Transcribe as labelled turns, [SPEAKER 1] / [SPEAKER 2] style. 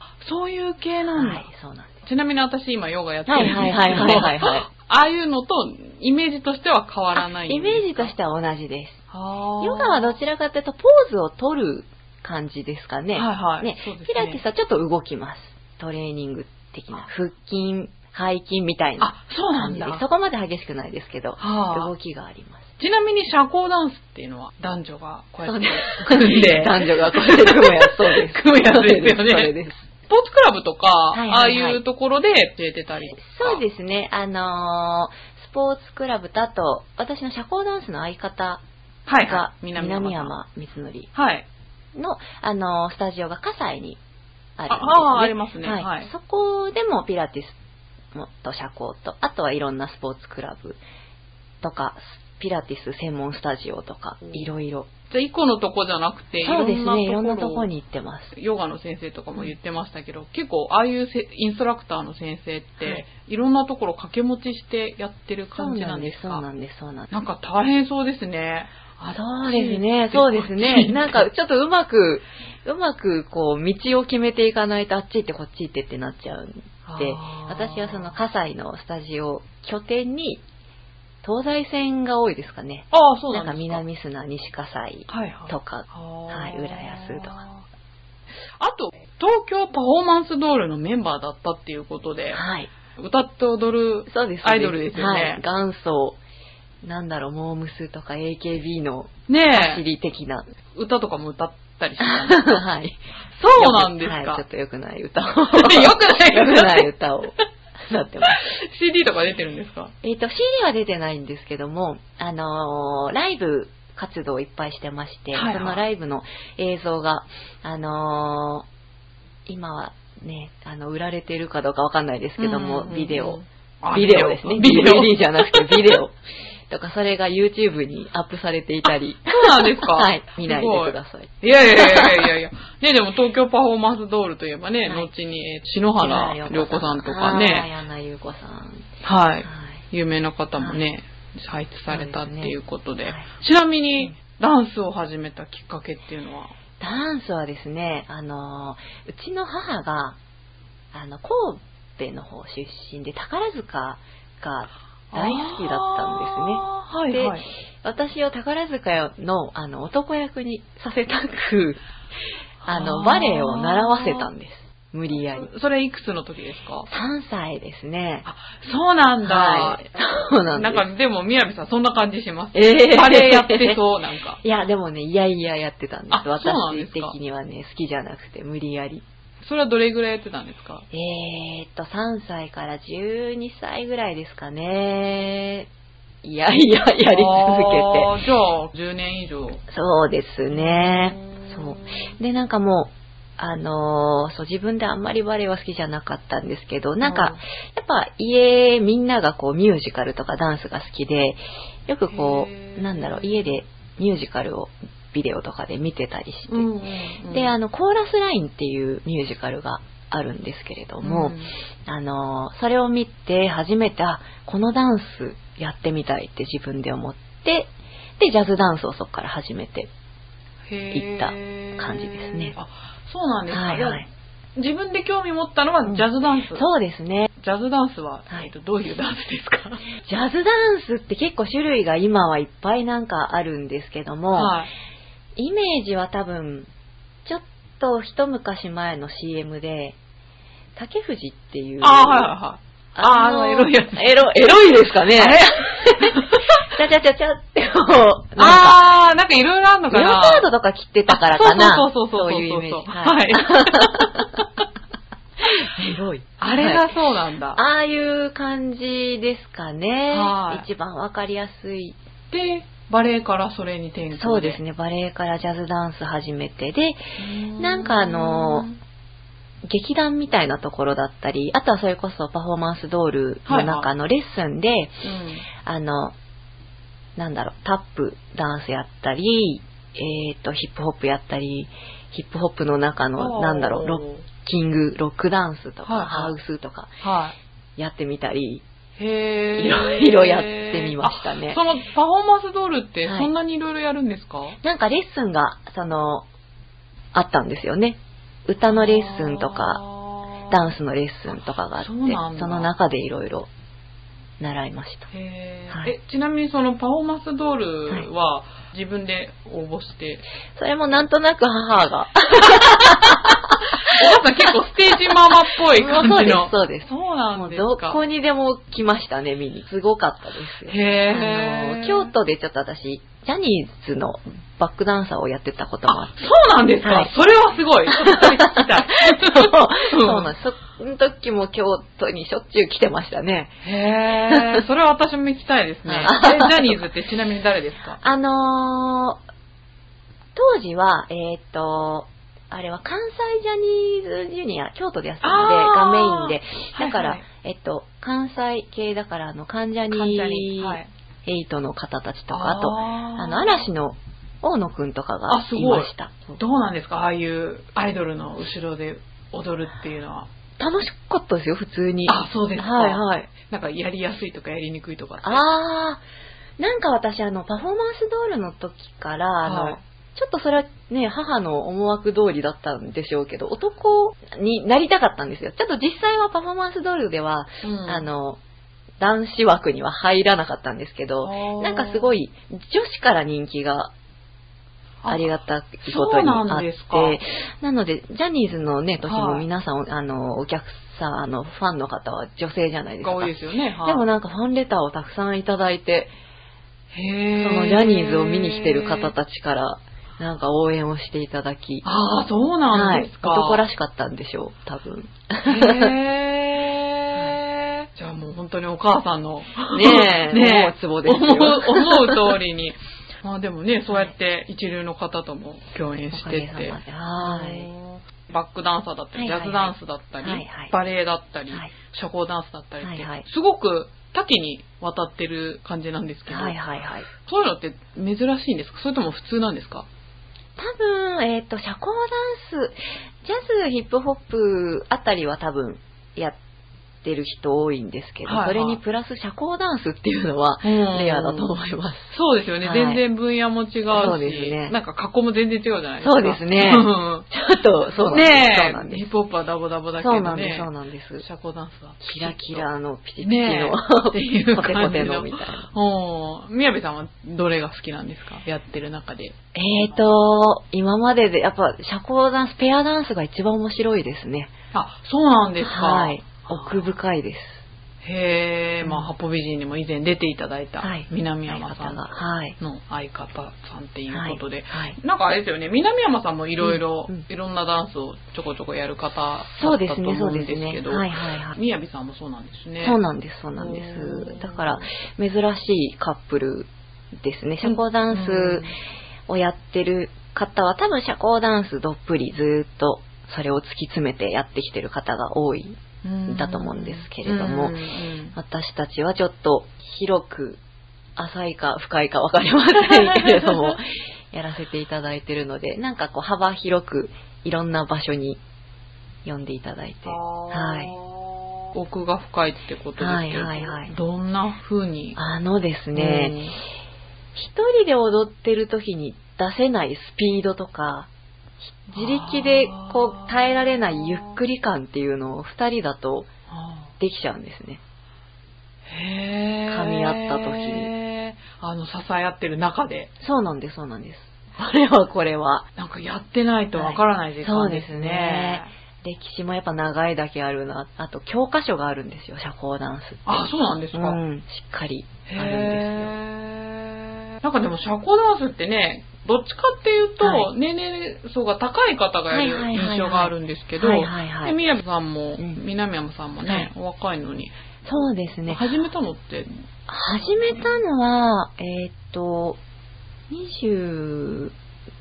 [SPEAKER 1] そういう系なんだ、
[SPEAKER 2] はい、そうなんです。
[SPEAKER 1] ちなみに私今ヨガやってるんですけど、
[SPEAKER 2] はいはいはいはいはいはい
[SPEAKER 1] あ あいうのとイメージとしては変わらないん
[SPEAKER 2] イ
[SPEAKER 1] ですか
[SPEAKER 2] メージとしては同じです。
[SPEAKER 1] はあ
[SPEAKER 2] ヨガはどちらかというと、ポーズを取る感じですかね。
[SPEAKER 1] はいはい。
[SPEAKER 2] ね
[SPEAKER 1] そうです
[SPEAKER 2] ピラティスはちょっと動きます。トレーニング的な。腹筋、背筋みたいな
[SPEAKER 1] あ、そうな
[SPEAKER 2] 感
[SPEAKER 1] ん
[SPEAKER 2] じ
[SPEAKER 1] だ。
[SPEAKER 2] で。そこまで激しくないですけど、
[SPEAKER 1] はあ
[SPEAKER 2] 動、きがあります。
[SPEAKER 1] ちなみに社交ダンスっていうのは男女がこうや
[SPEAKER 2] そ
[SPEAKER 1] っ
[SPEAKER 2] う
[SPEAKER 1] て
[SPEAKER 2] です
[SPEAKER 1] 組んで、
[SPEAKER 2] 男女がこうやって組むやつ、そうです。
[SPEAKER 1] 組むやつですよね
[SPEAKER 2] それです。
[SPEAKER 1] スポーツクラブとか、
[SPEAKER 2] い
[SPEAKER 1] ああ
[SPEAKER 2] はいはい
[SPEAKER 1] いうところで教えてたり
[SPEAKER 2] そう
[SPEAKER 1] す。
[SPEAKER 2] ですね。あのースポーツクラブと、あと、私の社交ダンスの相方
[SPEAKER 1] はい
[SPEAKER 2] が
[SPEAKER 1] は、い。
[SPEAKER 2] 南
[SPEAKER 1] さん
[SPEAKER 2] 山光則
[SPEAKER 1] はい。
[SPEAKER 2] の、あのースタジオが葛西にあるんです、ね。
[SPEAKER 1] ああー、ありますね。は。
[SPEAKER 2] はいい、そこでもピラティスもと社交と、あとはいろんなスポーツクラブとか、ピラティス専門スタジオとか
[SPEAKER 1] うん、
[SPEAKER 2] いろいろ。
[SPEAKER 1] じゃあ、一個のとこじゃなくて、い
[SPEAKER 2] そ
[SPEAKER 1] ろ
[SPEAKER 2] うです
[SPEAKER 1] んな
[SPEAKER 2] ね、いろんな
[SPEAKER 1] と
[SPEAKER 2] と
[SPEAKER 1] こ
[SPEAKER 2] こ
[SPEAKER 1] ろ
[SPEAKER 2] に行ってます。
[SPEAKER 1] ヨガの先生とかも言ってましたけど、結構、ああいうせインストラクターの先生って、
[SPEAKER 2] はいい、
[SPEAKER 1] ろんなところ掛け持ちしてやってる
[SPEAKER 2] そ
[SPEAKER 1] 感
[SPEAKER 2] う
[SPEAKER 1] じ
[SPEAKER 2] な
[SPEAKER 1] なんん
[SPEAKER 2] で、
[SPEAKER 1] ですす
[SPEAKER 2] そ
[SPEAKER 1] か
[SPEAKER 2] う
[SPEAKER 1] な
[SPEAKER 2] なんんです、そうなんです。
[SPEAKER 1] か大変そうですね。あ
[SPEAKER 2] そうですね、そうですね。なんか、ちょっとうまく、うまく、こう、道を決めていかないと、あっち行ってこっち行ってってなっちゃうんで、私はその、
[SPEAKER 1] あー
[SPEAKER 2] 葛西のスタジオを拠点に、東西線が多いですかね。
[SPEAKER 1] あー、そうな
[SPEAKER 2] なんん
[SPEAKER 1] ですか。
[SPEAKER 2] か、南砂、西葛西
[SPEAKER 1] はいはい、
[SPEAKER 2] とか
[SPEAKER 1] はい
[SPEAKER 2] 浦安と
[SPEAKER 1] か。あと、東京パフォーマンスドールのメンバーだったっていうことで、
[SPEAKER 2] はい。
[SPEAKER 1] 歌って踊る、
[SPEAKER 2] そうです。
[SPEAKER 1] アイドルですよね
[SPEAKER 2] はい。元祖、なんだろう、モームスとか AKB の走
[SPEAKER 1] ねえ、
[SPEAKER 2] り的 な。
[SPEAKER 1] 歌とかも歌ったりしてたん ですか
[SPEAKER 2] はい。
[SPEAKER 1] そうなんですか。
[SPEAKER 2] はい。ちょっと良くない歌 を。
[SPEAKER 1] よくない
[SPEAKER 2] 良
[SPEAKER 1] よ
[SPEAKER 2] く
[SPEAKER 1] ね。
[SPEAKER 2] ない歌を。なってます。
[SPEAKER 1] CD とか出てるんですか
[SPEAKER 2] えっ、と、CD は出てないんですけども、あのーライブ活動をいっぱいしてまして、
[SPEAKER 1] はいはい
[SPEAKER 2] そのライブの映像が、あのー今はね、あの、売られてるかどうかわかんないですけども、
[SPEAKER 1] うんうんうん
[SPEAKER 2] ビデオ。
[SPEAKER 1] あ
[SPEAKER 2] ビデオですね。
[SPEAKER 1] ビデオ。
[SPEAKER 2] DVD じゃなくてビデオ。とか、それが YouTube にアップされていたり。
[SPEAKER 1] そうなんですか
[SPEAKER 2] はい。見ないでください。
[SPEAKER 1] いやいやいやいやいやいや。ね、でも東京パフォーマンスドールといえばね、
[SPEAKER 2] はい
[SPEAKER 1] 後に、えー篠原涼子さんとか
[SPEAKER 2] はい
[SPEAKER 1] ね、
[SPEAKER 2] 矢野優子さん。
[SPEAKER 1] は
[SPEAKER 2] はい
[SPEAKER 1] い。。有名な方もね、配置されたっていうことで。ちなみ
[SPEAKER 2] う
[SPEAKER 1] に
[SPEAKER 2] ん、
[SPEAKER 1] ダンスを始めたきっかけっていうのは、
[SPEAKER 2] ダンスはですね、あのー、うちの母が、あの、神戸の方出身で、宝塚が大好きだったんですね。
[SPEAKER 1] あーはいはい。
[SPEAKER 2] 私を宝塚のあの男役にさせたく、あ
[SPEAKER 1] あー
[SPEAKER 2] の、バレエを習わせたんです。無理やり。
[SPEAKER 1] それいくつの時ですか
[SPEAKER 2] 3歳ですね。
[SPEAKER 1] そうなんだ。
[SPEAKER 2] はい。そうなんで
[SPEAKER 1] な
[SPEAKER 2] す。
[SPEAKER 1] んか、でも、みやびさん、そんな感じします。
[SPEAKER 2] ええ
[SPEAKER 1] バレエやってそう、なん か。
[SPEAKER 2] いや、でもね、いやいややってたんです。
[SPEAKER 1] あそうなんで
[SPEAKER 2] 私
[SPEAKER 1] すか
[SPEAKER 2] 的にはね、好きじゃなくて、無理やり。
[SPEAKER 1] それはどれぐらいやってたんですか
[SPEAKER 2] えーっと、3歳から12歳ぐらいですかね。いやいや、やり続けて。
[SPEAKER 1] あーじゃあ、10年以上。
[SPEAKER 2] そうですね。そう。で、なんかもう、あのーそう、自分であんまりバレエは好きじゃなかったんですけど、なんか、やっぱ家、みんながこうミュージカルとかダンスが好きで、よくこ
[SPEAKER 1] へ
[SPEAKER 2] う、
[SPEAKER 1] ー
[SPEAKER 2] なんだろう、家でミュージカルをビデオとかで見てたりして、
[SPEAKER 1] うん、うんうん
[SPEAKER 2] で、あの、コーラスラインっていうミュージカルがあるんですけれども、
[SPEAKER 1] ん
[SPEAKER 2] あの、それを見て初めて、あ、このダンスやってみたいって自分で思って、で、ジャズダンスをそこから始めて。行った感じですね
[SPEAKER 1] あ、そうなんですか。
[SPEAKER 2] はいはい。
[SPEAKER 1] 自分で興味持ったのはジャズダンス。
[SPEAKER 2] そうですね。
[SPEAKER 1] ジャズダンスは、
[SPEAKER 2] はい
[SPEAKER 1] えっと、どういうダンスですか
[SPEAKER 2] ジャズダンスって結構種類が今はいっぱいなんかあるんですけども、
[SPEAKER 1] はい。
[SPEAKER 2] イメージは多分、ちょっと一昔前の CM で、竹藤っていう。
[SPEAKER 1] あー、はいはいはい。あーあのエロいやつ
[SPEAKER 2] エロ、エロいですかね。ちゃちゃちゃちゃってこう、 なんか
[SPEAKER 1] あー、なんかいろいろあるのか
[SPEAKER 2] レオ
[SPEAKER 1] な。
[SPEAKER 2] パードとか着てたからかな。
[SPEAKER 1] そうそうそうそうそう
[SPEAKER 2] いうイメージ。
[SPEAKER 1] はい。
[SPEAKER 2] エロい。
[SPEAKER 1] あれ
[SPEAKER 2] はい
[SPEAKER 1] がそうなんだ。
[SPEAKER 2] ああいう感じですかね。
[SPEAKER 1] はい
[SPEAKER 2] 一番わかりやすい。
[SPEAKER 1] で、バレエからそれに転向
[SPEAKER 2] そうですね。バレエからジャズダンス始めて。で、
[SPEAKER 1] ね
[SPEAKER 2] なんかあの劇団みたいなところだったり、あとはそれこそパフォーマンスドールの中のレッスンで、あの、なんだろう、タップダンスやったり、えっ、と、ヒップホップやったり、ヒップホップの中の、なんだろう、ロッ
[SPEAKER 1] う
[SPEAKER 2] キング、ロックダンスとか、
[SPEAKER 1] はいはい
[SPEAKER 2] ハウスとか
[SPEAKER 1] ん。は
[SPEAKER 2] やってみたり、
[SPEAKER 1] い。へー。
[SPEAKER 2] いろ いろやってみました
[SPEAKER 1] あ
[SPEAKER 2] ね。
[SPEAKER 1] そのパフォーマンスドールって
[SPEAKER 2] はい
[SPEAKER 1] そんなにいろいろやるんですか、
[SPEAKER 2] なんかレッスンが、その、あったんですよね。歌のレッスンとか、ダン
[SPEAKER 1] ス。
[SPEAKER 2] スのレッスンとかがあって、
[SPEAKER 1] そうなんだ
[SPEAKER 2] その中でいろいろ習いました。
[SPEAKER 1] へー
[SPEAKER 2] はい
[SPEAKER 1] え、ちなみにそのパフォーマンスドールは自分で応募して、
[SPEAKER 2] それもなんとなく母
[SPEAKER 1] お
[SPEAKER 2] が、
[SPEAKER 1] 母さん結構ステージママっぽい感じの。
[SPEAKER 2] そうですそうです
[SPEAKER 1] そう
[SPEAKER 2] も
[SPEAKER 1] な
[SPEAKER 2] うん
[SPEAKER 1] です
[SPEAKER 2] ど
[SPEAKER 1] か。
[SPEAKER 2] こにでも来ましたね、見に。すごかったですよ。あ
[SPEAKER 1] へ
[SPEAKER 2] の
[SPEAKER 1] ー。
[SPEAKER 2] 京都でちょっと私、ジャニーズのバックダンサーをやってたこともあっ
[SPEAKER 1] あ
[SPEAKER 2] て、
[SPEAKER 1] そうなんですか、
[SPEAKER 2] はい
[SPEAKER 1] それはすごい。ちょっと聞きたい
[SPEAKER 2] そう
[SPEAKER 1] うん
[SPEAKER 2] なんです。その時も京都にしょっちゅう来てましたね。
[SPEAKER 1] へー、それは私も行きたいですね。えジャニーズってちなみに誰ですか
[SPEAKER 2] あのー、当時は、えーっ、と、あれは関西ジャニーズジュニア、京都でやってたので、
[SPEAKER 1] あー
[SPEAKER 2] がメインで。だから、
[SPEAKER 1] はいはい
[SPEAKER 2] えっと、関西系だから、あの、関ジャ
[SPEAKER 1] 関ジャ
[SPEAKER 2] ニ
[SPEAKER 1] ニはい
[SPEAKER 2] エイトの方たちとか、あと、
[SPEAKER 1] あ
[SPEAKER 2] あ
[SPEAKER 1] ー
[SPEAKER 2] の、嵐の大野くんとかが
[SPEAKER 1] あすごい
[SPEAKER 2] いました。そう
[SPEAKER 1] どうなんですかああいうアイドルの後ろで踊るっていうのは。
[SPEAKER 2] 楽しかったですよ、普通に。
[SPEAKER 1] あ、そうですか。
[SPEAKER 2] はいはい。
[SPEAKER 1] なんかやりやすいとかやりにくいとかって。
[SPEAKER 2] あー、なんか私、あの、パフォーマンスドールの時から、あの、
[SPEAKER 1] はい
[SPEAKER 2] ちょっとそれはね、母の思惑通りだったんでしょうけど、男になりたかったんですよ。ちょっと実際はパフォーマンスドールでは、
[SPEAKER 1] うん
[SPEAKER 2] あ、の、男子枠には入らなかったんですけど、なんかすご
[SPEAKER 1] い
[SPEAKER 2] い女子から人気がありがたいこと
[SPEAKER 1] そう
[SPEAKER 2] にあ
[SPEAKER 1] な
[SPEAKER 2] っ
[SPEAKER 1] ん
[SPEAKER 2] て
[SPEAKER 1] ですか、
[SPEAKER 2] なので、ジャニーズのね、年も
[SPEAKER 1] はい
[SPEAKER 2] 皆さん、あの、お客さん、あの、ファンの方は女性じゃないです
[SPEAKER 1] が
[SPEAKER 2] か。
[SPEAKER 1] 多いですよね。はい
[SPEAKER 2] でもなんかファンレターをたくさんいただいて、そ
[SPEAKER 1] へー
[SPEAKER 2] のジャニーズを見に来てる方たちから、なんか応援をしていただき、
[SPEAKER 1] ああ、そうなんですか。
[SPEAKER 2] はい、男らしかったんでしょう、多分。
[SPEAKER 1] へーじゃあもう本当にお母さんの。
[SPEAKER 2] ねえ思うツボですよ
[SPEAKER 1] 思う、思う通りに。まあでもね、そうやって一流の方とも共演して
[SPEAKER 2] おか
[SPEAKER 1] て
[SPEAKER 2] げさ。まではい。
[SPEAKER 1] い。バックダンサーだったり、
[SPEAKER 2] はい
[SPEAKER 1] ジ
[SPEAKER 2] はいはい
[SPEAKER 1] ャズダンスだったり
[SPEAKER 2] はいはい、
[SPEAKER 1] バレエだったり、
[SPEAKER 2] はい
[SPEAKER 1] 社交ダンスだったりっ
[SPEAKER 2] はい
[SPEAKER 1] て
[SPEAKER 2] はい、
[SPEAKER 1] すごく多岐にわたってる感じなんですけど、
[SPEAKER 2] はいはいはい。
[SPEAKER 1] そういうのって珍しいんですかそれとも普通なんですか
[SPEAKER 2] 多分、えっ、と、社交ダンス、ジャズ、ヒップホップあたりは多分やってる人多いんですけど、
[SPEAKER 1] はいはい
[SPEAKER 2] それにプラス社交ダンスっていうのはレアだと思います。
[SPEAKER 1] そうですよね。
[SPEAKER 2] はい
[SPEAKER 1] 全然分野も違うし、
[SPEAKER 2] そうですね
[SPEAKER 1] なんか格好も全然違うじゃないですか。
[SPEAKER 2] そうですね
[SPEAKER 1] うん
[SPEAKER 2] ちょっと、そうなんです。
[SPEAKER 1] ねえ
[SPEAKER 2] そうなんで
[SPEAKER 1] ヒ
[SPEAKER 2] す
[SPEAKER 1] ップホップはダボダボだけ
[SPEAKER 2] そう
[SPEAKER 1] ど
[SPEAKER 2] なんです、
[SPEAKER 1] ね。
[SPEAKER 2] そうなんです。
[SPEAKER 1] 社交ダンスは。
[SPEAKER 2] キラキラのピチピチの、
[SPEAKER 1] ねえっていう
[SPEAKER 2] コテ
[SPEAKER 1] 感
[SPEAKER 2] コ
[SPEAKER 1] じ
[SPEAKER 2] テ
[SPEAKER 1] の
[SPEAKER 2] のみたいな。
[SPEAKER 1] おー、みやべさんはどれが好きなんですかやってる中で。
[SPEAKER 2] えーと、今まででやっぱ社交ダンス、ペアダンスが一番面白いですね。
[SPEAKER 1] あ、そうなんですか。
[SPEAKER 2] はい。奥深いです。
[SPEAKER 1] へえ、まあ、
[SPEAKER 2] うん
[SPEAKER 1] 八方美人にも以前出ていただいた
[SPEAKER 2] はい、
[SPEAKER 1] 南山さ
[SPEAKER 2] 相方
[SPEAKER 1] ん
[SPEAKER 2] が。はい。
[SPEAKER 1] の相方さんっていうことで、
[SPEAKER 2] はい。
[SPEAKER 1] なんかあれですよね、南山さんもいろいろ
[SPEAKER 2] うんうん、
[SPEAKER 1] いろんなダンスをちょこちょこやる方だったと
[SPEAKER 2] そうですね、
[SPEAKER 1] 思
[SPEAKER 2] そううん
[SPEAKER 1] で
[SPEAKER 2] ですすね。
[SPEAKER 1] けど、
[SPEAKER 2] はいはいはい。
[SPEAKER 1] みやびさんもそうなんですね。
[SPEAKER 2] そうなんです、そうなんで
[SPEAKER 1] おー
[SPEAKER 2] す。だから、珍しいカップルですね。社交ダンスをやってる方は、多分社交ダンスどっぷりずーっとそれを突き詰めてやってきてる方が多い。
[SPEAKER 1] うん
[SPEAKER 2] だと思うんですけれども
[SPEAKER 1] うんうん
[SPEAKER 2] 私たちはちょっと広く、浅いか深いか分かりませんけれども、やらせていただいてるので、なんかこう幅広くいろんな場所に呼んでいただいて。はい
[SPEAKER 1] はい。奥が深いってことですけど、
[SPEAKER 2] はいはいはい
[SPEAKER 1] どんな風に。
[SPEAKER 2] あのですね、一人で踊ってる時に出せないスピードとか、ひ自力でこ
[SPEAKER 1] あー
[SPEAKER 2] う耐えられないゆっくり感っていうのを二人だと
[SPEAKER 1] あ
[SPEAKER 2] できちゃうんですね。
[SPEAKER 1] ーへー
[SPEAKER 2] 噛み合った時
[SPEAKER 1] あの、支え合ってる中で、
[SPEAKER 2] そうなんです、そうなんです。これはこれは。
[SPEAKER 1] なんかやってないとわからない時間ですね。
[SPEAKER 2] 歴史もやっぱ長いだけあるな。あと教科書があるんですよ、社交ダンスって。
[SPEAKER 1] あ、そうなんです
[SPEAKER 2] う
[SPEAKER 1] か。
[SPEAKER 2] ん、しっかりあるんで
[SPEAKER 1] へーなんかでも社交ダンスってね、どっちかっていうと、
[SPEAKER 2] は
[SPEAKER 1] 年齢層が高い方がや
[SPEAKER 2] はい
[SPEAKER 1] る
[SPEAKER 2] はいはいはい
[SPEAKER 1] 印象があるんですけ
[SPEAKER 2] す
[SPEAKER 1] ど、
[SPEAKER 2] よ。はいはいは
[SPEAKER 1] で
[SPEAKER 2] い。
[SPEAKER 1] 宮部さんも、
[SPEAKER 2] うん
[SPEAKER 1] 南山さんもね、お若いのに、
[SPEAKER 2] そうですね。
[SPEAKER 1] 始めたのって、
[SPEAKER 2] 始めたのは、えーっと、26